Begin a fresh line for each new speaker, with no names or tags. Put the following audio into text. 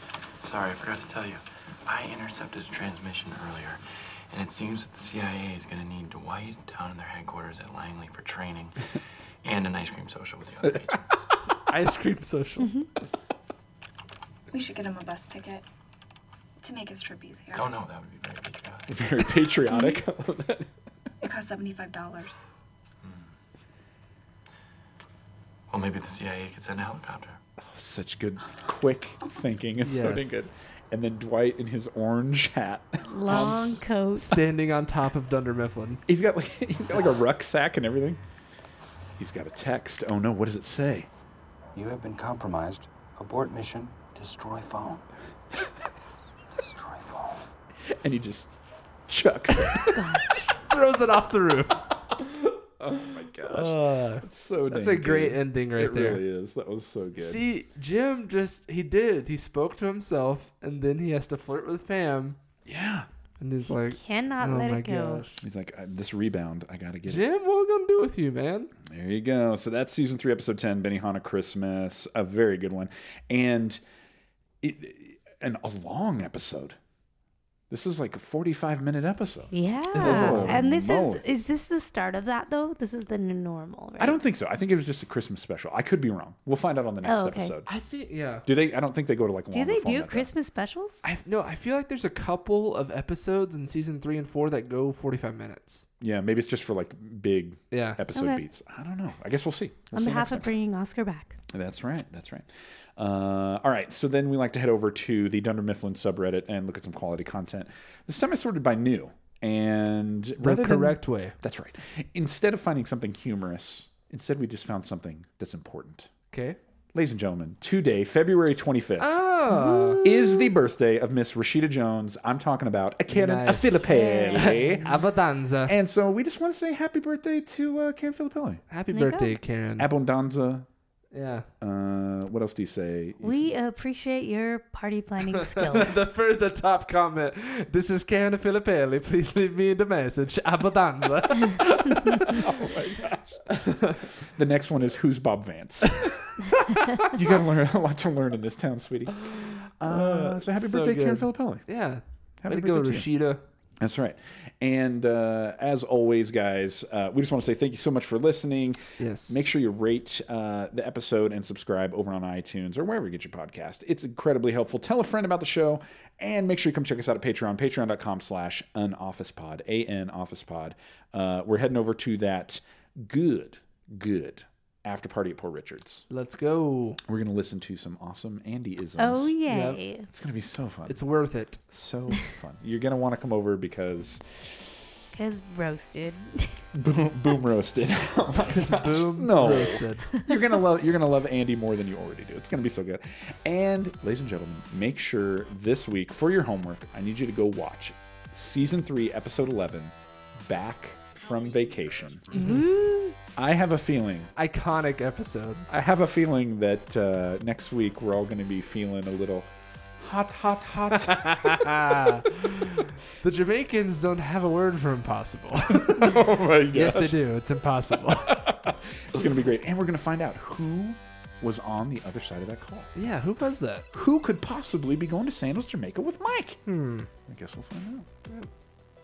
Sorry, I forgot to tell you. I intercepted a transmission earlier, and it seems that the CIA is going to need Dwight down in their headquarters at Langley for training and an ice cream social with the other agents.
Ice cream
Mm-hmm.
social.
We should get him a bus ticket to make his trip easier.
Oh, no, that would be very patriotic.
Very patriotic.
It costs seventy-five dollars.
Well, maybe the CIA could send a helicopter.
Such good, quick thinking. It's so dang
Yes.
good. And then Dwight in his orange hat.
Long coat.
Standing on top of Dunder Mifflin.
He's got like he's got like a rucksack and everything. He's got a text. Oh no, what does it say?
You have been compromised. Abort mission. Destroy phone. destroy phone.
And he just chucks it.
Just throws it off the roof.
oh my gosh.
Uh,
that's so
that's
dang
a great
good.
ending
Oh,
right
it
there.
really is. That was so good.
See, Jim just he did. He spoke to himself, and then he has to flirt with Pam.
Yeah.
And he's like,
cannot
oh
let
my
it go.
Gosh.
He's like, "I- this rebound, I gotta get it.
Jim, what are we gonna do with you, man?
There you go. So that's season three, episode ten, Benihana Christmas. A very good one, and it, and a long episode. This is like a forty-five minute episode.
Yeah.
Oh,
and this
moly.
is is this the start of that though? This is the new normal, right?
I don't think so. I think it was just a Christmas special. I could be wrong. We'll find out on the next
Oh, okay.
episode.
I think yeah.
Do they? I don't think they go to like.
Do
longer
they
format,
do
though.
Christmas specials?
I no, I feel like there's a couple of episodes in season three and four that go 45 minutes.
Yeah, maybe it's just for like big
Yeah.
episode
Okay.
beats. I don't know. I guess we'll see. We'll
On
see
behalf
next
of bringing Oscar back.
time. That's right. That's right. Uh, all right. So then we like to head over to the Dunder Mifflin subreddit and look at some quality content. This time I sorted by new and rather than-
correct way.
That's right. Instead of finding something humorous, instead we just found something that's important.
Okay.
Ladies and gentlemen, today, February 25th,
Oh.
is the birthday of Miss Rashida Jones. I'm talking about a Karen
Nice.
a Filippelli.
Abadanza.
And so we just want to say happy birthday to uh, Karen Filippelli.
Happy
There you
birthday,
go.
Karen.
Abundanza.
yeah.
Uh, what else do you say?
We appreciate your party planning skills.
the, for the top comment, this is Karen Filippelli. Please leave me the message. Abadanza.
The next one is who's Bob Vance? you got to learn a lot to learn in this town, sweetie. Uh, so happy birthday, Karen Filippelli.
Yeah.
Happy
Way to go,
birthday to
Rashida.
That's right. And uh, as always, guys, uh, we just want to say thank you so much for listening.
Yes.
Make sure you rate uh, the episode and subscribe over on iTunes or wherever you get your podcast. It's incredibly helpful. Tell a friend about the show and make sure you come check us out at Patreon, patreon.com slash unofficepod, A-N office pod. Uh, we're heading over to that good, good after party at Poor Richards.
Let's go.
We're going to listen to some awesome Andyisms.
Oh yay.
It's going to be so fun.
It's worth it.
so fun. You're going to want to come over because...
Cause roasted.
boom, boom roasted. Oh my gosh.
boom
no.
roasted.
You're gonna love you're gonna love Andy more than you already do. It's gonna be so good. And ladies and gentlemen, make sure this week for your homework, I need you to go watch season three, episode eleven, back from vacation. Mm-hmm. I have a feeling.
Iconic episode.
I have a feeling that uh, next week we're all gonna be feeling a little hot, hot, hot.
The Jamaicans don't have a word for impossible.
oh my
yes, they do. It's impossible.
It's going to be great. And we're going to find out who was on the other side of that call.
Yeah, who was that?
Who could possibly be going to Sandals, Jamaica with Mike?
Hmm.
I guess we'll find out.